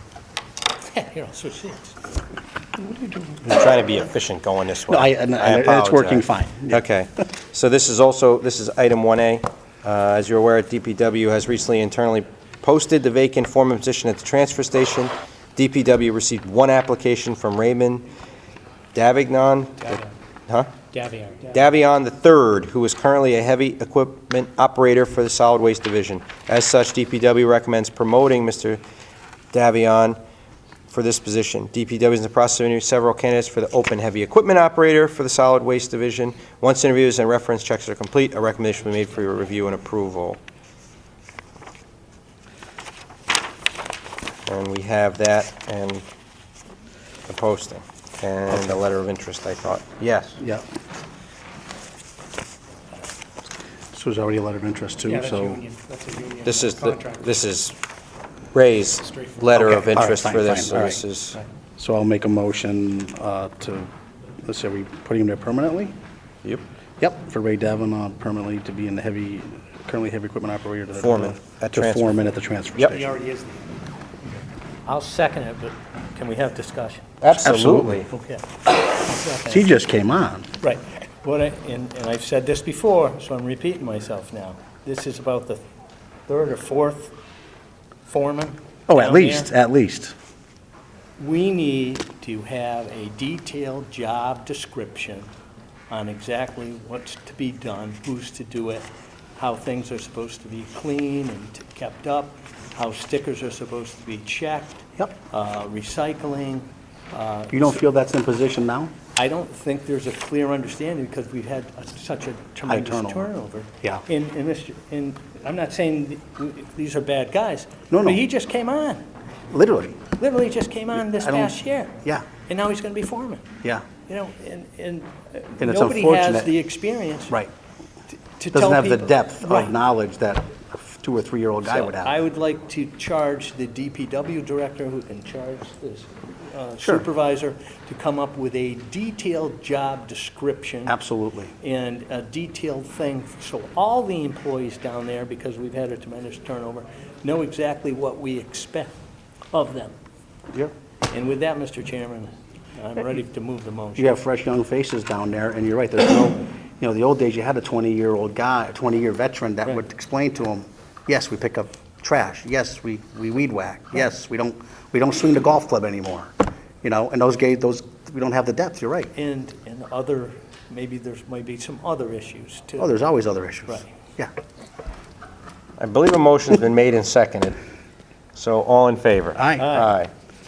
Here, I'll switch seats. I'm trying to be efficient going this way. No, I- and- and it's working apologize. fine, yeah. Okay. So this is also, this is item 1A. Uh, As you're aware, DPW has recently internally posted the vacant foreman position at the transfer station. DPW received one application from Raymond Davignon. Huh? Davion. Davion III, who is currently a heavy equipment operator for the Solid Waste Division. As such, DPW recommends promoting Mr. Davion for this position. DPW is in the process of interviewing several candidates for the open heavy equipment operator for the Solid Waste Division. Once interviews and reference checks are complete, a recommendation will be made for your review and approval. And we have that and the posting and the letter of interest, I thought. Yes? Yeah. This was already a letter of interest Yeah, too, that's so. union. That's a union This is, the contract. this is Ray's Straightforward. letter Okay, of all right, interest fine, for fine, this, so all this right. is, So I'll make a motion uh, to, let's say, are we putting him there permanently? yep, Yep. For Ray Devon uh, permanently to be in the heavy, currently heavy equipment operator. to- Foreman at To transfer. foreman at the transfer Yep. station. He already is. I'll second it, but can we have discussion? absolutely. Okay. He just came on. Right. What I, and, and I've said this before, so I'm repeating myself now. This is about the third or fourth foreman. Oh, at down there. least, at least. We need to have a detailed job description on exactly what's to be done, who's to do it, how things are supposed to be clean and t- kept up, how stickers are supposed to be checked. Yep. Uh, recycling, You don't feel that's in position now? I don't think there's a clear understanding because we've had a- such a tremendous turnover. turnover. Yeah. In, in Mr., in, I'm not saying th- w- these are bad guys. No, no. But he just came on, Literally, literally just came on this I don't- past year. yeah. And now he's going to be foreman. yeah, You know, and, and uh, And it's nobody has unfortunate. the experience right. to tell people. Doesn't have the depth Right. of knowledge that a two or three-year-old guy So would I have. would like to charge the DPW director, who can charge this uh, Sure. supervisor, to come up with a detailed job description. Absolutely. And a detailed thing, so all the employees down there, because we've had a tremendous turnover, know exactly what we expect of them. Yeah. And with that, Mr. Chairman, I'm ready to move the motion. You have fresh, young faces down there, and you're right, there's no, you know, the old days, you had a 20-year-old guy, a 20-year veteran that would explain to him, yes, we pick up trash, yes, we, we weed whack, yes, we don't, we don't swing the golf club anymore, you know, and those guys, those, we don't have the depth, you're right. And, and other, maybe there's, maybe some other issues too. Oh, there's always other issues. Right. Yeah. I believe a motion's been made and seconded, so all in favor? Aye. Aye. Aye.